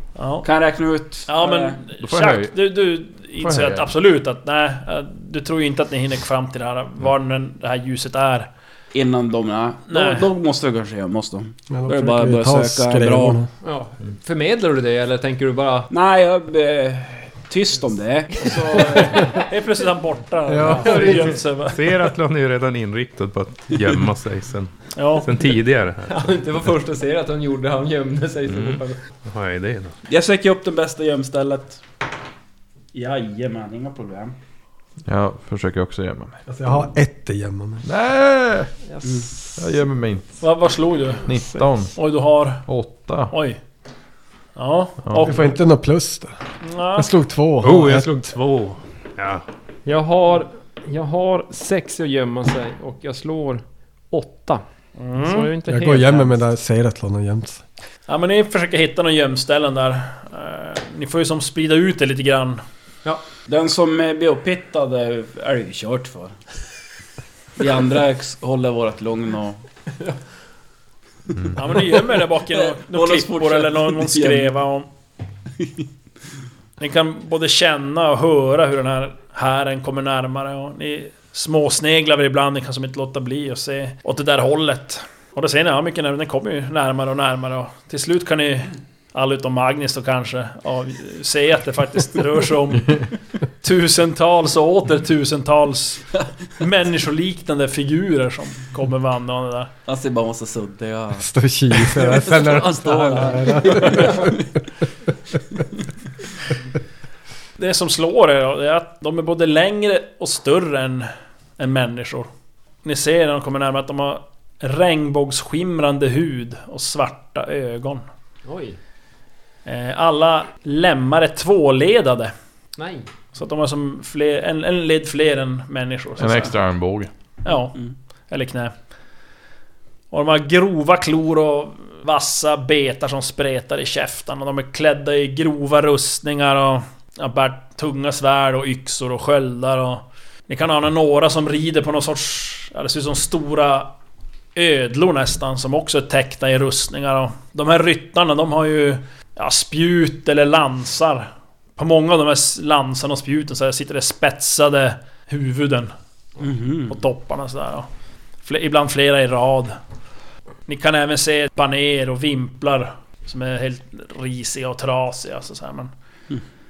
Ja. Kan jag räkna ut... Ja eh, men Då får jag höja. Chuck, du, du inser höja. att absolut att nej, eh, du tror ju inte att ni hinner fram till det här, var den, det här ljuset är. Innan de... Nej. Nej. Då, då måste vi kanske gömma oss då. Men Då är det bara att försöker vi börja ta söka skrevorna. bra. Ja. Förmedlar du det eller tänker du bara... Nej, jag... Eh, tyst om det. Helt plötsligt är han borta. Ja, Han har gömt sig. Ser att Lon är redan inriktad på att gömma sig sen, ja. sen tidigare. Här. det var första serien att han gjorde. Han gömde sig. Mm. Vad har jag i det då? Jag söker upp det bästa gömstället. Jajamän, inga problem. Jag försöker också gömma mig. Alltså, jag har ett i gömma mig. Nej! Jag gömmer mig inte. Vad, vad slog du? 19. Oj du har... 8. Oj. Ja. Ja. Och... Jag får inte något plus där. Ja. Jag slog två. Oh, jag slog två. Ja. Jag har... Jag har sex i att gömma sig och jag slår åtta. Mm. Så jag är inte Jag helt går och gömmer rätt. mig där jag ser att någon har gömt sig. ja men ni försöker hitta någon gömställen där. Eh, Ni får ju som sprida ut det lite grann. Den som eh, blir upphittad eh, är det ju kört för. Vi andra ex- håller vårt lugn och... Ja men du gömmer där bak i nå- någon Bollens klippor fortsätt. eller någon, någon skreva om... Ni kan både känna och höra hur den här hären kommer närmare och ni småsneglar väl ibland, ni kan som inte låta bli och se åt det där hållet. Och då ser ni, ja mycket närmare, den kommer ju närmare och närmare och till slut kan ni alla utom Magnus då kanske av, se att det faktiskt rör sig om tusentals och åter tusentals människoliknande figurer som kommer vandrande där. Han ser bara massa suddiga... Står och kisar. Sen är Han står där. Det som slår er då, det är att de är både längre och större än, än människor. Ni ser när de kommer närmare att de har regnbågsskimrande hud och svarta ögon. Oj. Eh, Alla lemmar är tvåledade. Nej. Så att de har som fler, en, en led fler än människor. så att En säga. extra armbåge. Ja, Mm. eller knä. Och de har grova klor och vassa betar som spretar i käften. Och de är klädda i grova rustningar och ja, bär tunga svärd och yxor och sköldar och... Ni kan ana några som rider på någon sorts... Ja, det ser ut som stora ödlor nästan som också är täckta i rustningar och... De här ryttarna de har ju... Ja, spjut eller lansar. På många av de här s- lansarna och spjuten så här sitter det spetsade huvuden Mhm. på topparna sådär. ja. Fle- ibland flera i rad. Ni kan även se baner och vimplar som är helt risiga och trasiga. Så så här, men,